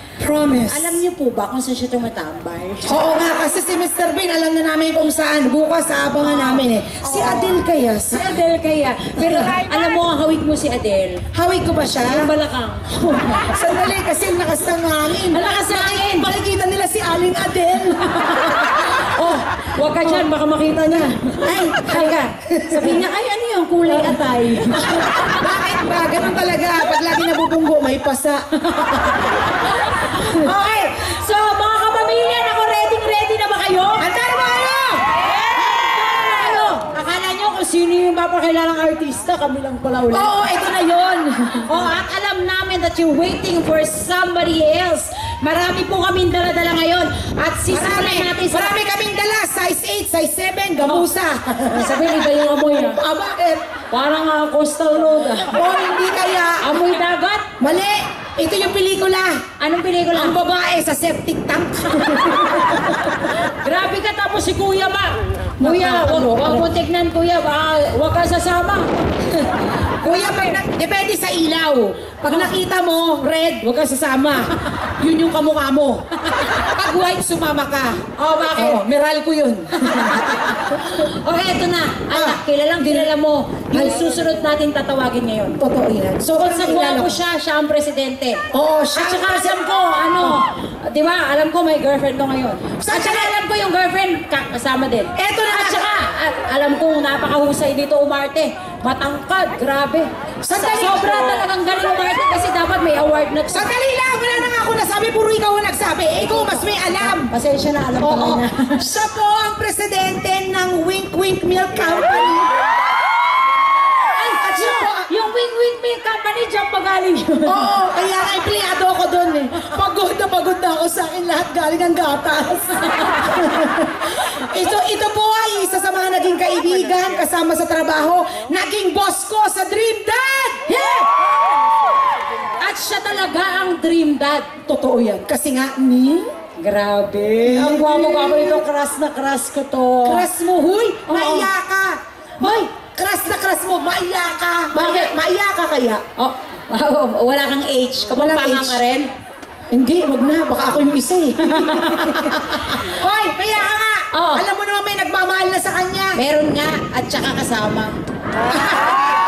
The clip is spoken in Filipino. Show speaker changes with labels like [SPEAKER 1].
[SPEAKER 1] Promise.
[SPEAKER 2] Alam niyo po ba kung saan siya tumatambay?
[SPEAKER 1] Oo nga, kasi si Mr. Bean, alam na namin kung saan. Bukas, aabangan namin eh. Si Adele kaya?
[SPEAKER 2] Si
[SPEAKER 1] Sa...
[SPEAKER 2] Adele kaya. Pero alam mo, ang hawig mo si Adele.
[SPEAKER 1] Hawig ko ba siya?
[SPEAKER 2] Ang balakang.
[SPEAKER 1] Sandali, kasi ang lakas ng hangin.
[SPEAKER 2] Ang lakas ng hangin.
[SPEAKER 1] Makikita nila si Aling Adele.
[SPEAKER 2] Oh, wag ka dyan, baka makita niya. Ay, halika. Sabi niya, ay ano yung kulay atay?
[SPEAKER 1] Bakit ba? Ganun talaga. Pag lagi nabubunggo, may pasa.
[SPEAKER 2] Okay, so mga kapamilya, ako ready ready na ba kayo?
[SPEAKER 1] Handa na ba kayo?
[SPEAKER 2] Ano? Akala nyo kung sino yung mapakilalang artista, kami lang pala ulit.
[SPEAKER 1] Oo, ito na yon.
[SPEAKER 2] Oh, at alam namin that you're waiting for somebody else. Marami po kaming dala-dala ngayon. At sisimulan
[SPEAKER 1] Marami,
[SPEAKER 2] natin sa...
[SPEAKER 1] marami kaming dala. Size 8, size 7, gamusa.
[SPEAKER 2] Sabi, iba yung amoy ah.
[SPEAKER 1] Ah, bakit?
[SPEAKER 2] Parang ah, coastal road.
[SPEAKER 1] O hindi kaya.
[SPEAKER 2] Amoy dagat?
[SPEAKER 1] Mali. Ito yung pelikula.
[SPEAKER 2] Anong pelikula?
[SPEAKER 1] Ang babae sa septic tank.
[SPEAKER 2] Grabe ka tapos si Kuya ba? Kuya, wag, wag mo tignan Kuya, baka wag ka sasama.
[SPEAKER 1] Kuya, pag na, depende sa ilaw. Pag nakita mo, red, huwag kang sasama. Yun yung kamukha mo. Pag white, sumama ka.
[SPEAKER 2] Oh, bakit?
[SPEAKER 1] Oh, meral ko yun.
[SPEAKER 2] Okay, ito na. Anak, kilalang kilala mo yung susunod natin tatawagin ngayon.
[SPEAKER 1] Totoo yan. So,
[SPEAKER 2] Kung sa
[SPEAKER 1] ko.
[SPEAKER 2] siya, siya ang presidente.
[SPEAKER 1] Oo,
[SPEAKER 2] At
[SPEAKER 1] siya.
[SPEAKER 2] saka alam ko, ano, di ba, alam ko may girlfriend ko ngayon. At saka alam ko yung girlfriend ka- kasama din.
[SPEAKER 1] Eto na
[SPEAKER 2] At saka, at alam ko napakahusay dito umarte. Matangkad, grabe.
[SPEAKER 1] Sandali.
[SPEAKER 2] Sobra talagang galing umarte kasi dapat may award na.
[SPEAKER 1] Sandali lang, wala na nga ako nasabi, puro ikaw ang nagsabi. Eh, ikaw mas may alam.
[SPEAKER 2] Pasensya na, alam ko
[SPEAKER 1] Oo,
[SPEAKER 2] na.
[SPEAKER 1] siya po ang presidente ng Wink Wink Milk Company.
[SPEAKER 2] Yung Wing Wing Milk Company, dyan magaling yun.
[SPEAKER 1] Oo, kaya nga empleyado ako doon eh. Pagod na pagod na ako sa akin lahat galing ang gatas. ito, ito po ay isa sa mga naging kaibigan kasama sa trabaho. Naging boss ko sa Dream Dad!
[SPEAKER 2] Yeah! At siya talaga ang dream dad.
[SPEAKER 1] Totoo yan. Kasi nga, ni?
[SPEAKER 2] Grabe. Ang gwapo-gwapo nito, crush na crush ko to.
[SPEAKER 1] Crush mo, huy!
[SPEAKER 2] Oo.
[SPEAKER 1] Maiya ka!
[SPEAKER 2] Hoy!
[SPEAKER 1] Crush na crush mo, maiya ka!
[SPEAKER 2] Bakit?
[SPEAKER 1] Maiya ka kaya?
[SPEAKER 2] Oh, wala kang age.
[SPEAKER 1] Walang
[SPEAKER 2] Kapapanga
[SPEAKER 1] age.
[SPEAKER 2] ka rin.
[SPEAKER 1] Hindi, wag na. Baka ako yung isa eh. Hoy, kaya ka nga!
[SPEAKER 2] Oo.
[SPEAKER 1] Alam mo naman may nagmamahal na sa kanya.
[SPEAKER 2] Meron nga at saka kasama.